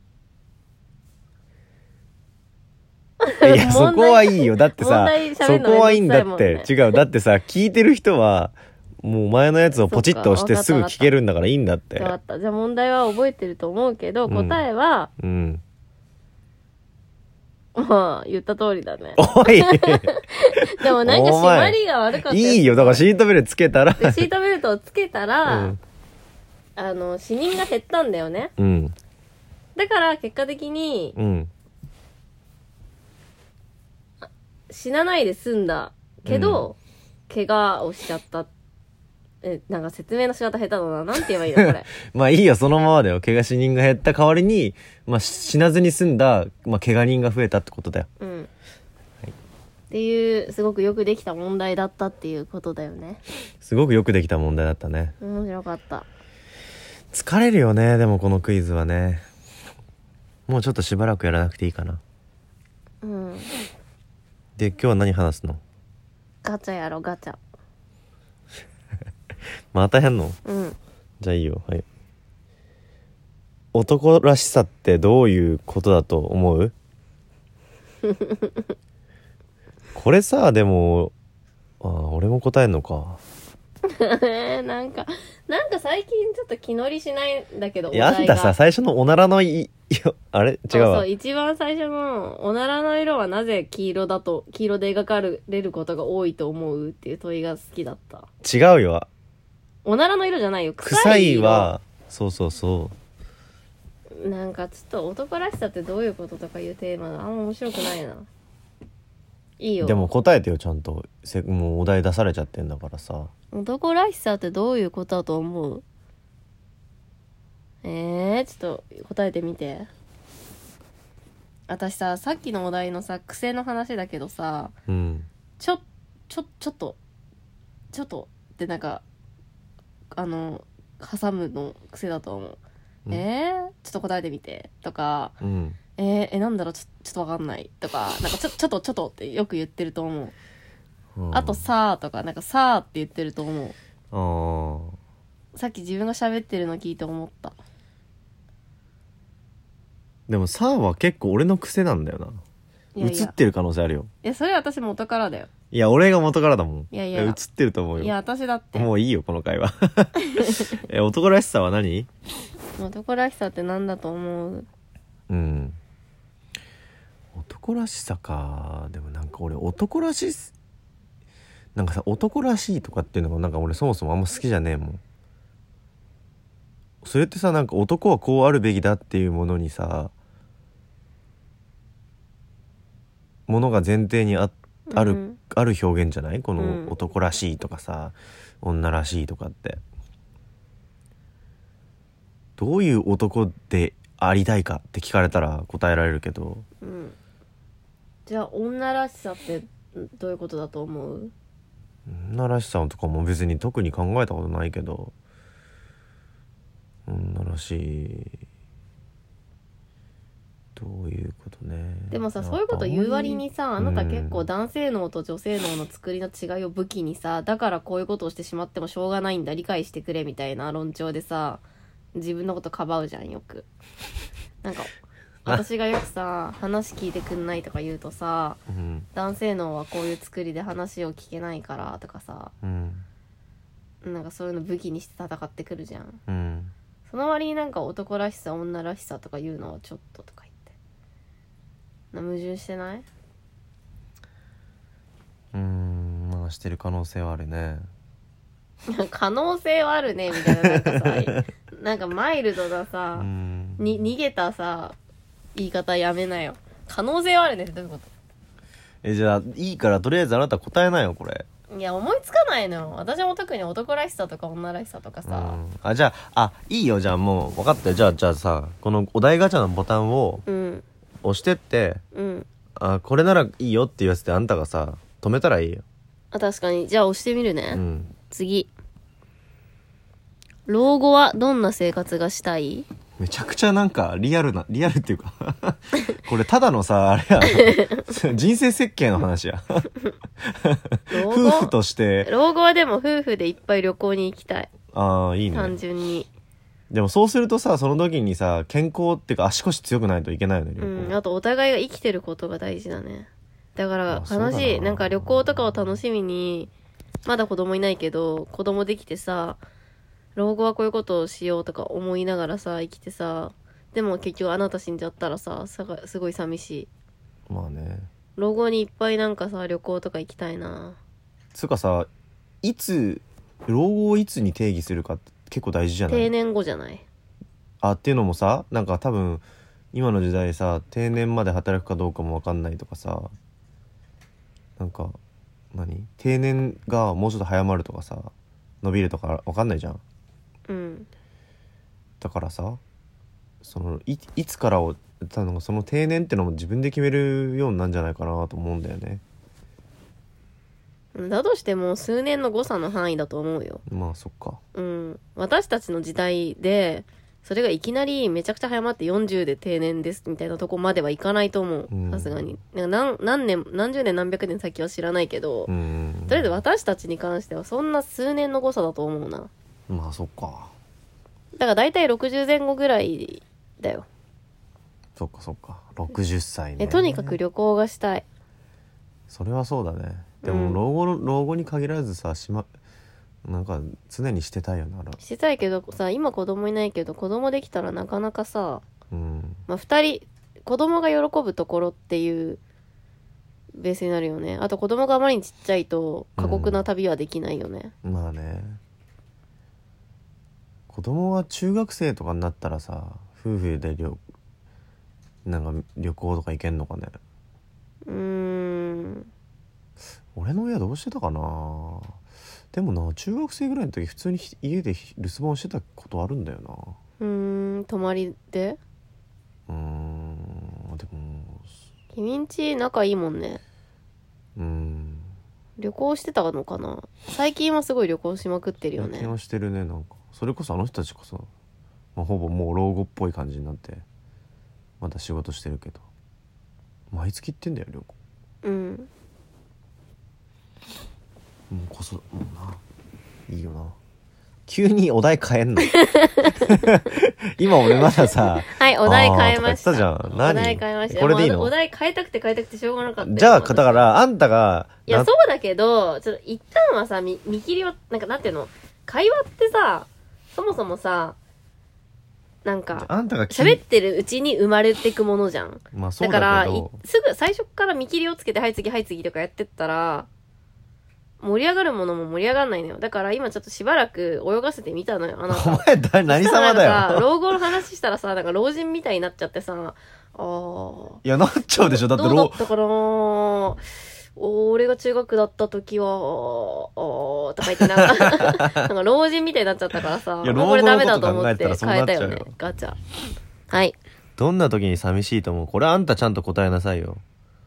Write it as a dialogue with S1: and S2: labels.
S1: いやそこはいいよだって
S2: 問
S1: さ
S2: 題喋
S1: そ
S2: るの
S1: こはいいんだ
S2: めんど
S1: っ
S2: くさいも
S1: て
S2: んね
S1: 違うだってさ聞いてる人はもう前のやつをポチッと押して
S2: そっか
S1: すぐ
S2: わかった
S1: 聞けるんだからいいんだって
S2: わかった。じゃあ問題は覚えてると思うけど、
S1: うん
S2: 答えは、
S1: うん
S2: まあ、言った通りだね。
S1: おい
S2: でもなんか
S1: お
S2: 締
S1: 前
S2: まりが悪かったよ
S1: いいよだからシートベルトつけたら
S2: でシートベルトをつけたら、
S1: うん
S2: あの、死人が減ったんだよね。
S1: うん
S2: だから結果的に、
S1: うん
S2: 死なないで済んだけど、怪我をしちゃった。え、なんか説明の仕方下手だな。なんて言えばいい のこれ。
S1: まあいいよそのままだよ怪我死人が減った代わりに、まあ、死なずに済んだ、まあ、怪我人が増えたってことだよ
S2: うん。っていう、すごくよくできた問題だったっていうことだよね。
S1: すごくよくできた問題だったね
S2: 面白かった。
S1: 疲れるよねでもこのクイズはねもうちょっとしばらくやらなくていいかな
S2: うん。
S1: で今日は何話すの
S2: ガチャやろ、ガチャ。
S1: またやんの
S2: うん。
S1: じゃあいいよはい男らしさってどういうことだと思 うこれさでもあー俺も答えんのか
S2: えー、なんか、なんか最近ちょっと気乗りしないんだけど、
S1: いやあん
S2: が
S1: たさ最初のおならのい いやあれ違う
S2: そう
S1: わ
S2: そう、一番最初の、おならの色はなぜ黄色だと、黄色で描かれることが多いと思うっていう問いが好きだった。
S1: 違うよ
S2: おならの色じゃないよ。
S1: 臭い
S2: 色
S1: はそうそうそ
S2: なんかちょっと男らしさってどういうこととかいうテーマがあんま面白くないな。いいうよ。
S1: でも答えてよちゃんとせもうお題出されちゃってんだからさ
S2: 男らしさってどういうことだと思うえー、ちょっと答えてみて。私さ、さっきのお題のさ、癖の話だけどさ、
S1: うん
S2: ちょ、ちょ、ちょっと、ちょっとってなんか、あの、挟むの癖だと思う。
S1: うん
S2: えー、ちょっと答えてみて。とか、
S1: うん
S2: えー、え、なんだろう、ちょちょっとわかんないとか、なんかちょ、ちょっと、ちょっとってよく言ってると思う。
S1: うん
S2: あと、さーとか、なんかさーって言ってると思
S1: あー
S2: う。さっき自分が喋ってるの聞いて思った。
S1: でもさは結構俺の癖なんだよない
S2: やい
S1: 映
S2: や。
S1: ってる可能性あるよ
S2: いや、それ私元からだよ。
S1: いや俺が元からだもん
S2: いやいや
S1: 映ってると思う
S2: い
S1: よ
S2: や、私だって。
S1: もういいよこの会 話え男らしさは何
S2: 男らしさってなんだと思う
S1: うん男らしさかでもなんか俺男らしいなんかさ男らしいとかっていうのがなんか俺そもそもあんま好きじゃねえもんそれってさなんか男はこうあるべきだっていうものにさものが前提にあある、
S2: うん
S1: ある表現じゃないこ
S2: うん
S1: の男らしいとかさ、女らしいとかってどういう男でありたいかって聞かれたら答えられるけど
S2: うんじゃあ女らしさってどういうことだと思う
S1: 女らしさとかも別に特に考えたことないけど女らしいどういうことね
S2: でもさそういうこと言う割にさあ
S1: んま
S2: な
S1: り
S2: た結
S1: う
S2: 構
S1: ん
S2: 男性脳と女性脳の作りの違いを武器にさだからこういうことをしてしまってもしょうがないんだ理解してくれみたいな論調でさ自分のことかばうじゃんよくなん か
S1: あ
S2: 私がよくさ話聞いてくんないとか言うとさ
S1: うん
S2: 男性脳はこういう作りで話を聞けないからとかさ
S1: うん
S2: なんかそういうの武器にして戦ってくるじゃん
S1: うん
S2: その割になんか男らしさ女らしさとか言うのはちょっととか言ってな矛盾してない
S1: うんまあしてる可能性はあるね
S2: 可能性はあるねみたいななんか さなんかマイルドな
S1: う
S2: さ、
S1: ん
S2: に逃げたさ言い方やめなよ可能性はあるねってどういうこ
S1: えじゃあいいからとりあえずあなた答えなよこれ
S2: といや思いつかないのよ私も特に男らしさとか女らしさとか
S1: う
S2: さ
S1: んあじゃああいいよじゃあもう分かったよじゃあじゃあさこのお題ガチャのボタンを
S2: うん
S1: 押してって
S2: うん
S1: あこれならいいよっていうやつであんたがさ止めたらいいよ
S2: あ確かにじゃあ押してみるね、
S1: うん
S2: 次老後はどんな生活がしたい
S1: めちゃくちゃなんかリアルなリアルっていうか これただのさあれや人生設計の話や
S2: 老
S1: 夫婦
S2: 後
S1: として
S2: 老後はでも夫婦でいっぱい旅行に行きたい
S1: ああいいね
S2: 単純に、
S1: でもそうするとさその時にさ健康っていうか足腰強くないといけないよね旅行
S2: うん、あとお互いが生きてることが大事だねだから
S1: あそうだな
S2: 楽しいなんか旅行とかを楽しみにまだ子供いないけど子供できてさ老後はこういうことをしようとか思いながらさ生きてさでも結局あなた死んじゃったらささがすごい寂しい
S1: まあね
S2: 老後にいっぱいなんかさ旅行とか行きたいな
S1: つうかさいつ老後をいつに定義するかって結構大事じゃな
S2: 定
S1: い
S2: 年後じゃない
S1: あっていうのもさなんか多分今の時代さ定年まで働くかどうかも分かんないとかさなんか何定年がもうちょっと早まるとかさ伸びるとか分かんないじゃん
S2: うん
S1: だからさそのいいつからをたのその定年ってのも自分で決めるようになるんじゃないかなと思うんだよね
S2: だとしても数年の誤差の範囲だと思うよ
S1: まあそっか
S2: うん、私たちの時代でそれがいきなりめちゃくちゃ早まって40で定年ですみたいなとこまではいかないと思
S1: う
S2: うんさすがになんか何何年何十年何百年先は知らないけど、
S1: うん
S2: とりあえず私たちに関してはそんな数年の誤差だと思うな
S1: まあそっか
S2: だから大体60前後ぐらいだよ
S1: そっかそっか60歳ね
S2: えとにかく旅行がしたい
S1: それはそうだね
S2: う
S1: で
S2: ん
S1: も老後の、老後に限らずさしまなんか常にしてたいよなら
S2: してたいけどさ今子供いないけど子供できたらなかなかさ、
S1: うん
S2: まあ、2人子供が喜ぶところっていうベースになるよねあと子供があまりにちっちゃいと過酷な旅はできないよね、
S1: まあね子供は中学生とかになったらさ夫婦で旅なんか旅行とか行けんのかね
S2: うーん
S1: 俺の親どうしてたかなでもな中学生ぐらいの時普通にひ家でひ留守番してたことあるんだよな
S2: うーん泊まりで
S1: うーんでも
S2: 君んち仲いいもんね
S1: うーん
S2: 旅行してたのかな最近はすごい旅行しまくってるよね
S1: 気はしてるねなんかそれこそあの人たちこそ、まあ、ほぼもう老後っぽい感じになってまた仕事してるけど毎月行ってんだよ旅行
S2: うん
S1: もうこそもうないいよな急にお題変えんの 今俺まださ
S2: はいお題変えました
S1: あーとか言ってたじゃん何
S2: お題変えました
S1: これでいいの
S2: やもうお題変えたくて変えたくてしょうがなかったよ
S1: じゃあだからあんたが
S2: いや、
S1: な
S2: そうだけど、ちょっと一旦はさ、見見切りを、なんかなんていうの、会話ってさ、そもそもさ、なんか、
S1: あんたが聞い
S2: 喋ってるうちに生まれていくものじゃん。
S1: まあそ
S2: だ
S1: う
S2: か
S1: だ
S2: ら、
S1: け
S2: い
S1: ど
S2: すぐ最初から見切りをつけて、はい次、はい次とかやってったら、盛り上がるものも盛り上がんないのよ。だから今ちょっとしばらく泳がせてみたのよ、あなた を。
S1: お前だ何様
S2: なんか
S1: だよ
S2: 老後の話したらさ、なんか老人みたいになっちゃってさ、ああ
S1: いやなっちゃうでしょだって
S2: どうだ
S1: ロ
S2: ったかな俺が中学だった時は、おーとか言ってなんか、 なんか老人みたいになっちゃったからさ、
S1: いや老後の
S2: これダメだと思
S1: こと
S2: っ
S1: 考え
S2: て
S1: たらそう
S2: 変
S1: なっ
S2: え
S1: たちゃう
S2: よ
S1: よ
S2: ね、ガチャ。はい。
S1: どんな時に寂しいと思うこれあんたちゃんと答えなさいよ